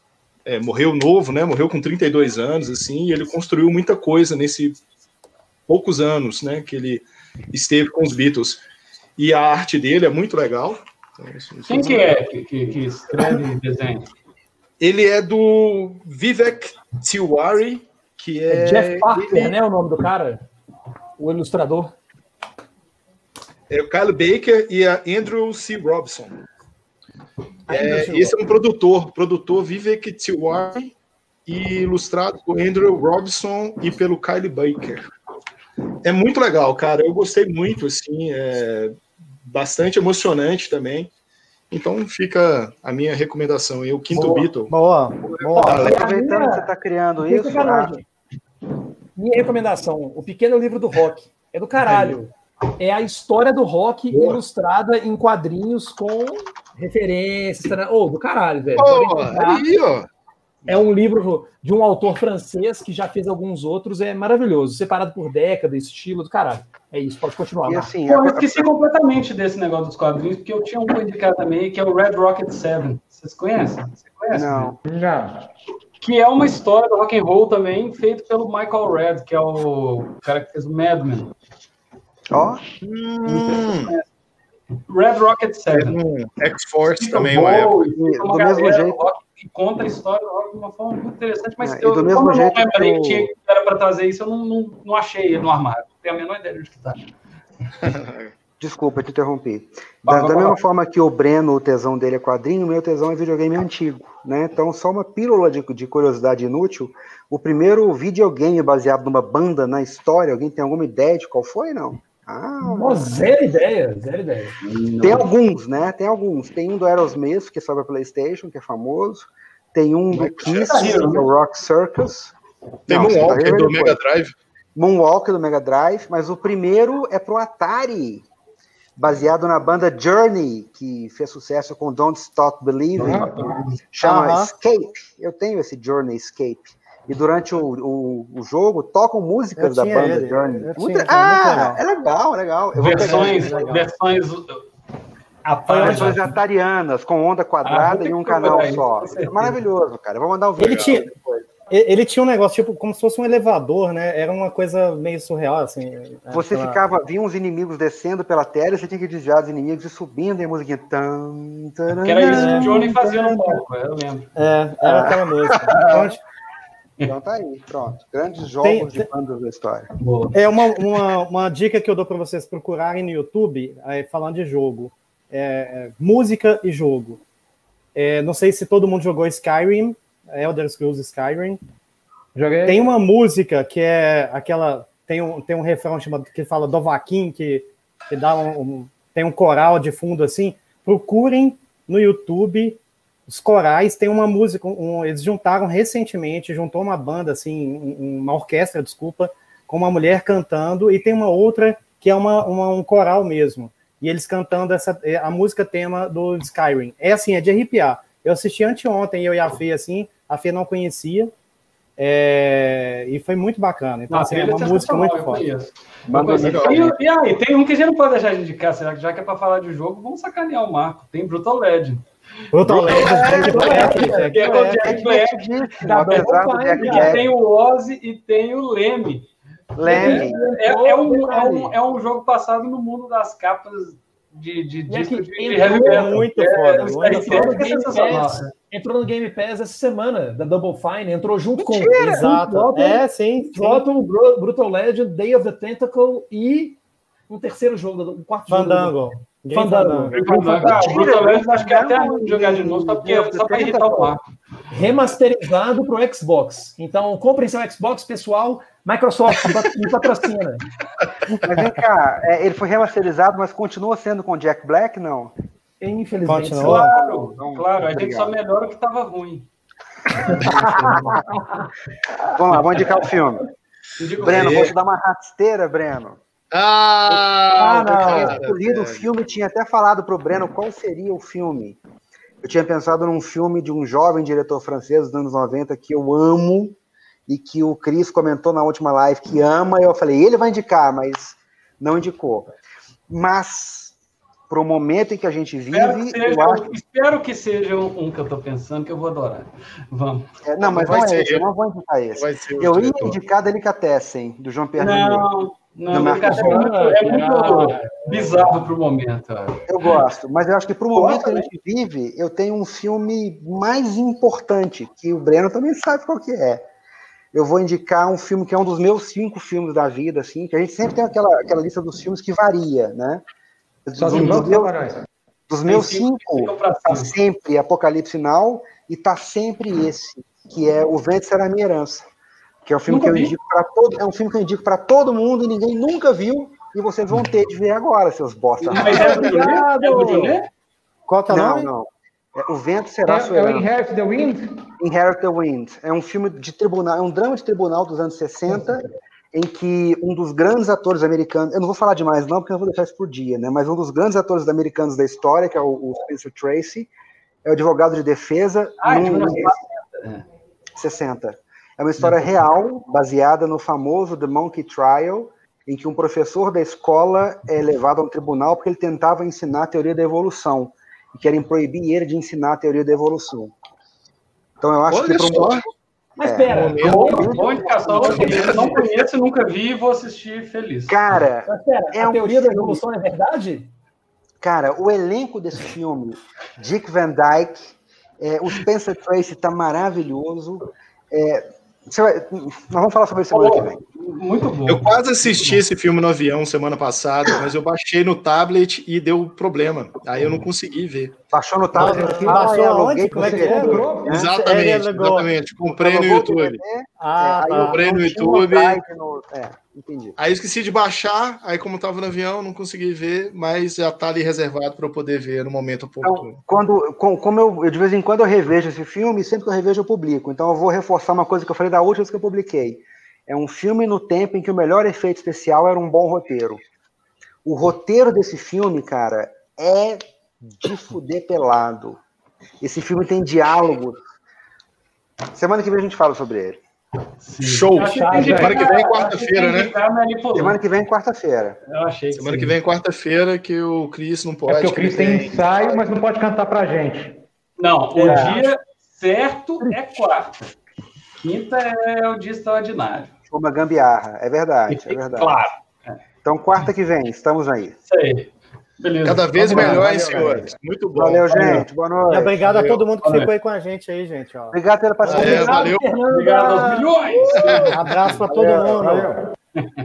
é, morreu novo, né? Morreu com 32 anos, assim, e ele construiu muita coisa nesse poucos anos, né? Que ele esteve com os Beatles. E a arte dele é muito legal. Então, isso, isso Quem é que é que, que, que escreve e desenha? Ele é do Vivek Tiwari, que é... é Jeff Parker, ele... né? O nome do cara? O ilustrador. É o Kyle Baker e a Andrew C. Robson. É, esse é um produtor, produtor Vivek Tiwari e ilustrado por Andrew Robson e pelo Kyle Baker. É muito legal, cara. Eu gostei muito, assim, é bastante emocionante também. Então fica a minha recomendação aí, o quinto boa, Beatle. Boa, boa. Aproveitando que você está criando isso. Minha recomendação, o pequeno livro do rock. É do caralho é a história do rock Boa. ilustrada em quadrinhos com referências. Ô, oh, do caralho, velho. Oh, aí, ó. É um livro de um autor francês que já fez alguns outros, é maravilhoso, separado por década, estilo do caralho. É isso, pode continuar. E assim, Pô, eu esqueci completamente desse negócio dos quadrinhos, porque eu tinha um para indicar também, que é o Red Rocket 7. Vocês conhecem? Você conhece? Não. Não. Que é uma história do rock and roll também, feito pelo Michael Red, que é o cara que fez o Mad Men. Ó. Hum. Red Rocket 7. X-Force também, uma época. Do mesmo jeito. Que conta a história do rock de uma forma muito interessante, mas é, eu, do mesmo jeito eu não lembrei que, tinha, que era para trazer isso, eu não, não, não achei no armário. Não tenho a menor ideia de que está. Desculpa, te interrompi. Da, da mesma forma que o Breno, o tesão dele é quadrinho, o meu tesão é videogame antigo, né? Então, só uma pílula de, de curiosidade inútil. O primeiro videogame baseado numa banda na história, alguém tem alguma ideia de qual foi, não? Ah, zero ideia, zero ideia. Tem alguns, né? Tem alguns. Tem um do Aerosmith, que é sobre a PlayStation, que é famoso. Tem um do Kiss, que é o Rock Circus. Tem Não, Moonwalker Hero do Mega Drive. Moonwalker do Mega Drive, mas o primeiro é pro Atari, baseado na banda Journey, que fez sucesso com Don't Stop Believing. Chama Aham. Escape. Eu tenho esse Journey Escape. E durante o, o, o jogo tocam músicas da banda ele. Journey. Eu Muito- é ah, legal. é legal, é legal. Eu Versões, versões Versões parte. atarianas, com onda quadrada Ah, e um canal isso, só. É maravilhoso, cara. Eu vou mandar o vídeo. Ele tinha- Ele tinha um negócio, tipo, como se fosse um elevador, né? Era uma coisa meio surreal, assim. Você Aquela- ficava, vinha uns inimigos descendo pela tela, e você tinha que desviar dos inimigos e subindo, e a musiquinha. Tan, taran, Que era isso que o Johnny fazia no palco, eu lembro. É, era aquela música. Então, tá aí, pronto. Grandes jogos Tem- de bandas da história. Boa. É uma, uma, uma dica que eu dou para vocês procurarem no YouTube, é, falando de jogo. É, é, música e jogo. É, não sei se todo mundo jogou Skyrim, Elder Scrolls Skyrim. Joguei. Tem uma música que é aquela. Tem um, tem um refrão chamado, que fala Dovaquim, que, que dá um, um- Tem um coral de fundo assim. Procurem no YouTube os corais. Tem uma música. um- eles juntaram recentemente, juntou uma banda, assim, um- uma orquestra, desculpa, com uma mulher cantando, e tem uma outra que é uma, uma- um coral mesmo. E eles cantando essa, é, a música tema do Skyrim. É assim, é de arrepiar. Eu assisti anteontem, eu e a Fê, assim, a Fê não conhecia. é, e foi muito bacana. Então, assim, é uma é música muito forte. Eu legal. conheço. E, e aí, tem um que a gente não pode deixar de indicar, será que já que é pra falar de jogo, vamos sacanear o Marco. Tem Brutal Legend. Brutal Legend, Jack Black, Que Jack é o Black. Jack Black, divertidíssimo, Da apesar do Double Jack Fine, que Black. tem o Ozzy e tem o Leme. Leme. É, é um, é, um, é um jogo passado no mundo das capas de, de E disco de, entrou metal. muito É, foda, Entrou no é Game. Pass, essa semana, da Double Fine, entrou junto com Exato. É, sim. Brutal Legend, Day of the Tentacle e um terceiro jogo, um quarto jogo. Fandango. Fandango. Fandango. Acho que é até ruim de jogar de novo, só, porque, só pra irritar o Marco. Remasterizado pro Xbox. Então, comprem seu Xbox, pessoal. Microsoft me patrocina. Mas vem cá, é, ele foi remasterizado, mas continua sendo com Jack Black, não? Infelizmente. Continua. Claro, Então, claro, a gente só melhora o que tava ruim. Vamos lá, vamos indicar o filme. Indico Breno, vou te dar uma rasteira, Breno. Ah, Ah, não. Eu tinha cara, escolhido o filme, tinha até falado pro Breno qual seria o filme. Eu tinha pensado num filme de um jovem diretor francês dos anos 90 que eu amo e que o Cris comentou na última live que ama, e eu falei, ele vai indicar, mas não indicou. Mas, para o momento em que a gente Espero que vive, seja, eu acho espero que seja um, que eu tô pensando que eu vou adorar. Vamos. É, não, mas Vai não é ser esse, eu não vou indicar esse. Vai ser o Eu ia indicar Delicatessen, do João Pierre Ninet. Não, não, Não, é muito, é muito bizarro pro momento. eu gosto, mas eu acho que para o momento que a gente vive, eu tenho um filme mais importante, que o Breno também sabe qual que é. Eu vou indicar um filme que é um dos meus cinco filmes da vida, assim, que a gente sempre tem aquela, aquela lista dos filmes que varia, né? Só Dos, dos meus, dos meus cinco tá sempre Apocalipse Now e tá sempre esse, que é O Vento Será Minha Herança, que é um filme Nunca que eu vi. indico para todo, é um filme que eu indico para todo mundo e ninguém nunca viu e vocês vão ter de ver agora, seus bosta. Mas é do? É? Qual que é o Não, nome? não. É, o Vento Será Sua É, é o. Inherit the Wind? Inherit the Wind. É um filme de tribunal, é um drama de tribunal dos anos 60, em que um dos grandes atores americanos, eu não vou falar demais não, porque eu vou deixar isso por dia, né? Mas um dos grandes atores americanos da história, que é o, o Spencer Tracy, é o advogado de defesa Ah, de num- 1960. 60. É uma história real, baseada no famoso The Monkey Trial, em que um professor da escola é levado a um tribunal porque ele tentava ensinar a teoria da evolução, e querem proibir ele de ensinar a teoria da evolução. Então eu acho Olha que para só. um, Mas É, pera, Boa, boa indicação. Eu não conheço, nunca vi e vou assistir feliz. cara, mas pera, É a um teoria da filme. evolução é verdade? Cara, o elenco desse filme, Dick Van Dyke, é, o Spencer Tracy tá maravilhoso. É, vai- nós vamos falar sobre isso semana que vem. muito bom. Eu quase assisti esse filme no avião semana passada, mas eu baixei no tablet e deu problema. Aí eu não consegui ver. Baixou no tablet aqui, Baixou ah, aonde? Como é que você. é? Comprou? Exatamente, alugou. exatamente. Comprei no YouTube. Ah, é, tá. Comprei no YouTube. no- É, entendi. Aí eu esqueci de baixar, aí como tava no avião, não consegui ver, mas já tá ali reservado para eu poder ver no momento oportuno. Então, quando, com- como eu, eu, de vez em quando eu revejo esse filme, sempre que eu revejo eu publico. Então eu vou reforçar uma coisa que eu falei da última vez que eu publiquei. É um filme no tempo em que o melhor efeito especial era um bom roteiro. O roteiro desse filme, cara, é de fuder pelado. Esse filme tem diálogos. Semana que vem a gente fala sobre ele. Sim. Show! Achei Semana que vem é quarta-feira, né? Semana que vem, quarta-feira. Eu achei que Semana que vem, quarta-feira, que o Cris não É pode. porque o que Cris tem ensaio, mas não pode cantar pra gente. Não, o É. dia certo é quarta. Quinta é o dia extraordinário. Foi uma gambiarra, é verdade, é verdade. Claro, Então, quarta que vem, estamos aí. isso aí. Beleza. Cada vez Vamos melhor, senhores? Muito bom. Valeu, gente. Boa E noite. obrigado a Valeu. todo mundo que Valeu. ficou aí com a gente aí, gente. Ó. Obrigado pela É, paciência. valeu. Obrigado aos milhões. Abraço para todo Valeu, mundo. valeu.